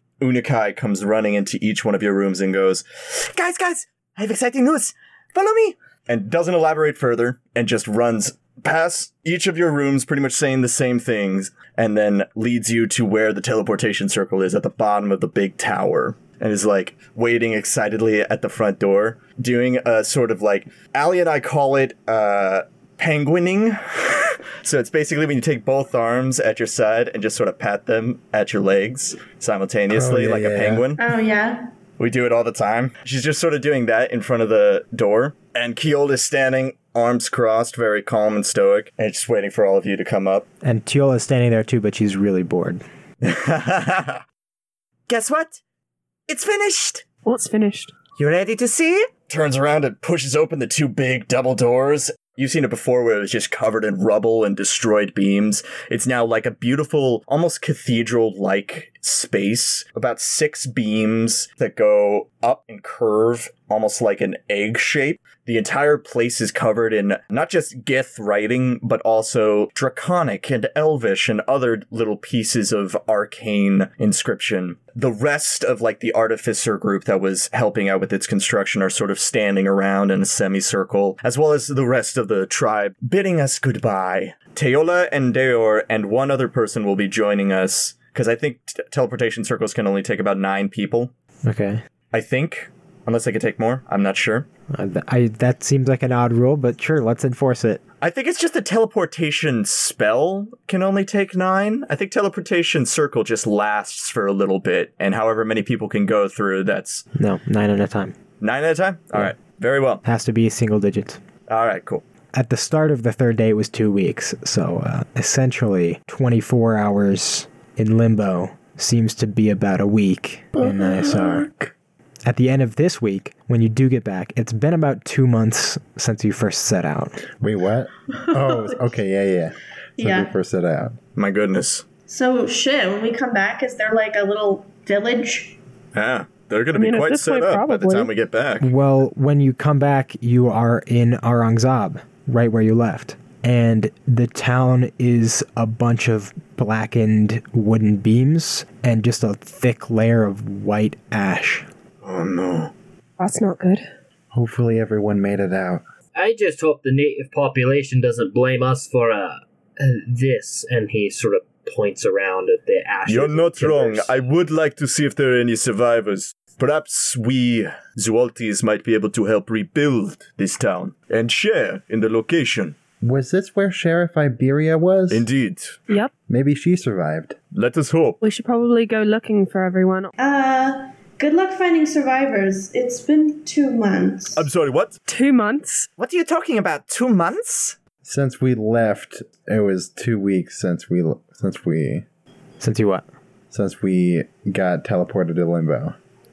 Unakai comes running into each one of your rooms and goes, Guys, guys, I have exciting news. Follow me. And doesn't elaborate further and just runs past each of your rooms, pretty much saying the same things, and then leads you to where the teleportation circle is at the bottom of the big tower. And is like waiting excitedly at the front door, doing a sort of like, Ali and I call it, uh, penguining. so it's basically when you take both arms at your side and just sort of pat them at your legs simultaneously, Oh, yeah, like yeah, a yeah. penguin. Oh yeah. We do it all the time. She's just sort of doing that in front of the door. And Keold is standing, arms crossed, very calm and stoic, and just waiting for all of you to come up. And Tiola is standing there too, but she's really bored. Guess what? It's finished! Well, it's finished. You ready to see? Turns around and pushes open the two big double doors. You've seen it before where it was just covered in rubble and destroyed beams. It's now like a beautiful, almost cathedral like space. About six beams that go up and curve, almost like an egg shape. The entire place is covered in not just Gith writing, but also Draconic and Elvish and other little pieces of arcane inscription. The rest of like the artificer group that was helping out with its construction are sort of standing around in a semicircle, as well as the rest of the tribe bidding us goodbye. Teola and Deor and one other person will be joining us because I think t- teleportation circles can only take about nine people. Okay. I think, unless they could take more. I'm not sure. Uh, th- I, that seems like an odd rule, but sure, let's enforce it. I think it's just the teleportation spell can only take nine. I think teleportation circle just lasts for a little bit, and however many people can go through, that's No, nine at a time. nine at a time. All right, very well. Has to be single digits. All right, cool. At the start of the third day, it was two weeks. So uh, essentially, 24 hours in limbo seems to be about a week in ISR. At the end of this week, when you do get back, it's been about two months since you first set out. Wait, what? Oh, okay, yeah, yeah. So Yeah. we first set out. My goodness. So shit, when we come back, is there like a little village? Yeah, they're going to I mean, at this point, probably. get back. Well, when you come back, you are in Arangzab, right where you left. And the town is a bunch of blackened wooden beams and just a thick layer of white ash. Oh no. That's not good. Hopefully, everyone made it out. I just hope the native population doesn't blame us for uh, this. And he sort of points around at the ashes. You're and not wrong. timbers. I would like to see if there are any survivors. Perhaps we Zualtis might be able to help rebuild this town and share in the location. Was this where Sheriff Iberia was? Indeed. Yep. Maybe she survived. Let us hope. We should probably go looking for everyone. Uh, good luck finding survivors. It's been two months. Uh, I'm sorry, what? Two months. What are you talking about? Two months? Since we left, it was two weeks since we since we Since you what? since we got teleported to limbo.